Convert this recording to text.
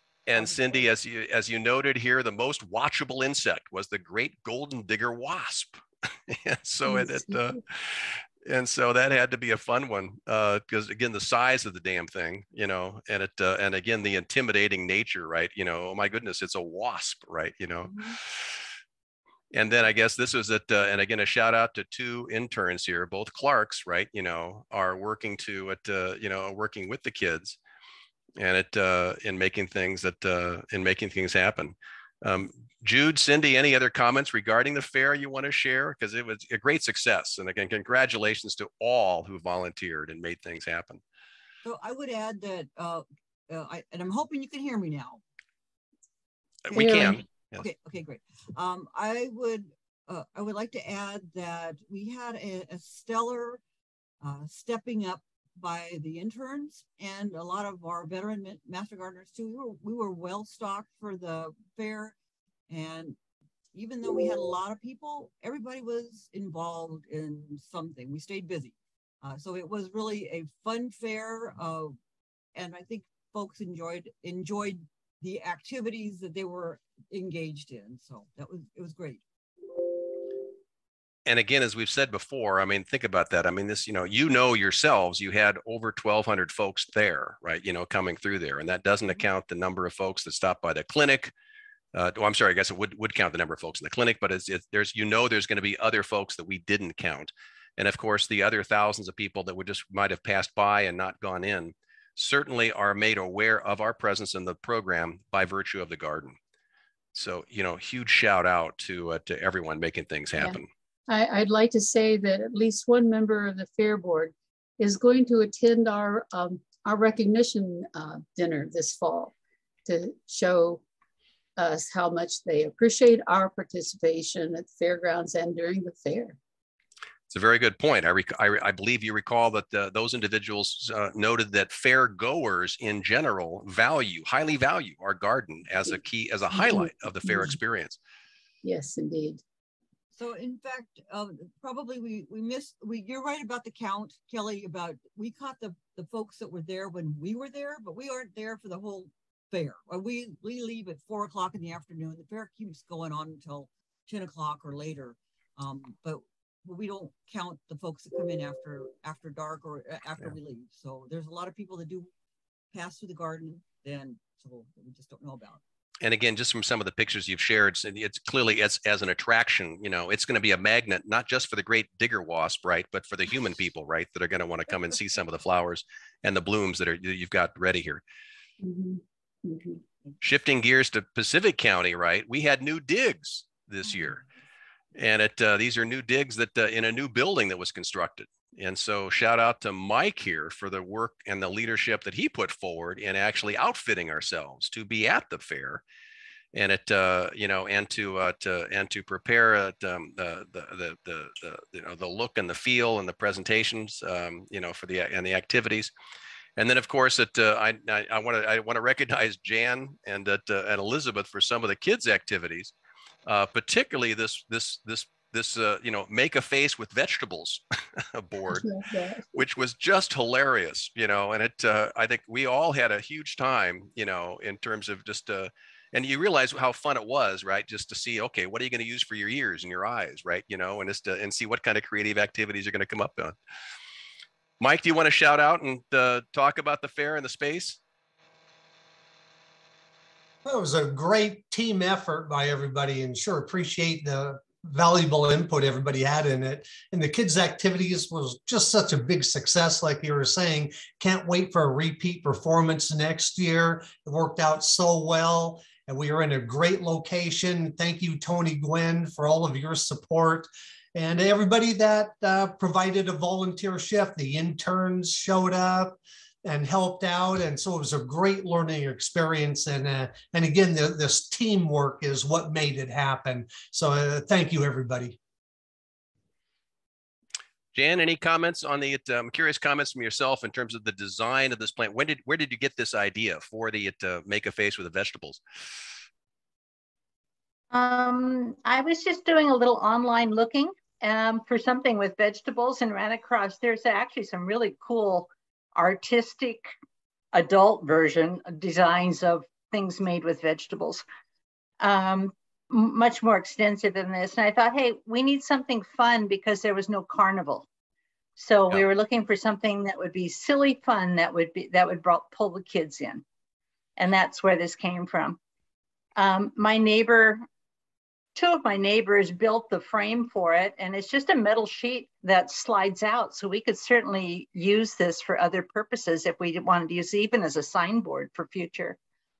And Cindy, as you as you noted here, the most watchable insect was the great golden digger wasp. and so it, it uh, and so that had to be a fun one because again the size of the damn thing you know and it uh, and again the intimidating nature right? You know oh my goodness it's a wasp right? You know? And then i guess this was it uh, and again a shout out to two interns here both clarks right you know are working to at uh, you know working with the kids and it uh, in making things that uh, in making things happen um, Jude, Cindy, any other comments regarding the fair you want to share? Because it was a great success. And again, congratulations to all who volunteered and made things happen. So I would add that, uh, uh, I, and I'm hoping you can hear me now. We can. Yes. Okay, okay, great. Um, I would, uh, I would like to add that we had a, a stellar uh, stepping up by the interns and a lot of our veteran master gardeners too. We were, we were well stocked for the fair, and even though we had a lot of people, everybody was involved in something. We stayed busy, uh, so it was really a fun fair. Uh, and I think folks enjoyed enjoyed the activities that they were engaged in. So that was it was great. And again, as we've said before, I mean, think about that. I mean, this, you know, you know yourselves, you had over 1,200 folks there, right? You know, coming through there. And that doesn't account the number of folks that stopped by the clinic. Uh, oh, I'm sorry, I guess it would, would count the number of folks in the clinic, but it's, it's there's, you know, there's going to be other folks that we didn't count. And of course, the other thousands of people that would just might have passed by and not gone in certainly are made aware of our presence in the program by virtue of the garden. So, you know, huge shout out to uh, to everyone making things Yeah. I, I'd like to say that at least one member of the Fair Board is going to attend our, um, our recognition uh, dinner this fall to show us how much they appreciate our participation at the fairgrounds and during the fair. It's a very good point. I, rec- I, re- I believe you recall that uh, those individuals uh, noted that fair goers in general value, highly value our garden as a key, as a highlight of the fair Mhm. experience. Yes, indeed. So in fact, um, probably we we missed. We you're right about the count, Kelly. About we caught the the folks that were there when we were there, but we aren't there for the whole fair. Uh, We we leave at four o'clock in the afternoon. The fair keeps going on until ten o'clock or later. Um, but we don't count the folks that come in after after dark or uh, after Yeah. we leave. So there's a lot of people that do pass through the garden. Then so we just don't know about. And again, just from some of the pictures you've shared, it's, it's clearly as, as an attraction, you know, it's going to be a magnet, not just for the great digger wasp, right? But for the human people, right? That are going to want to come and see some of the flowers and the blooms that are, that you've got ready here. Mhm, mhm. shifting gears to Pacific County, right? We had new digs this year. And it, uh, these are new digs that uh, in a new building that was constructed. And so shout out to Mike here for the work and the leadership that he put forward in actually outfitting ourselves to be at the fair and it uh, you know and to uh, to and to prepare um, the, the, the the you know the look and the feel and the presentations um, you know for the and the activities. And then of course it uh, I I want to I want to recognize Jan and that uh, and Elizabeth for some of the kids activities uh, particularly this this this this uh, you know make a face with vegetables board which was just hilarious you know and it uh, i think we all had a huge time you know in terms of just uh, and you realize how fun it was right? Just to see okay what are you going to use for your ears and your eyes right? You know and just to, and see what kind of creative activities you're going to come up on. Mike do you want to shout out and uh, talk about the fair and the space? It was a great team effort by everybody and sure appreciate the valuable input everybody had in it. And the kids' activities was just such a big success, like you were saying. Can't wait for a repeat performance next year. It worked out so well. And we are in a great location. Thank you, Tony Gwynn, for all of your support. And everybody that uh, provided a volunteer shift, the interns showed up and helped out. And so it was a great learning experience. And, uh, and again, the, this teamwork is what made it happen. So uh, thank you, everybody. Jan, any comments on the? Um, curious comments from yourself in terms of the design of this plant. When did where did you get this idea for the to make a face with the vegetables? Um, I was just doing a little online looking um, for something with vegetables and ran across. There's actually some really cool artistic adult version designs of things made with vegetables. Um, much more extensive than this. And I thought, hey, we need something fun because there was no carnival. So yeah. we were looking for something that would be silly fun that would be that would brought, pull the kids in. And that's where this came from. Um, my neighbor, two of my neighbors built the frame for it, and it's just a metal sheet that slides out. So we could certainly use this for other purposes if we wanted to use it even as a signboard for future.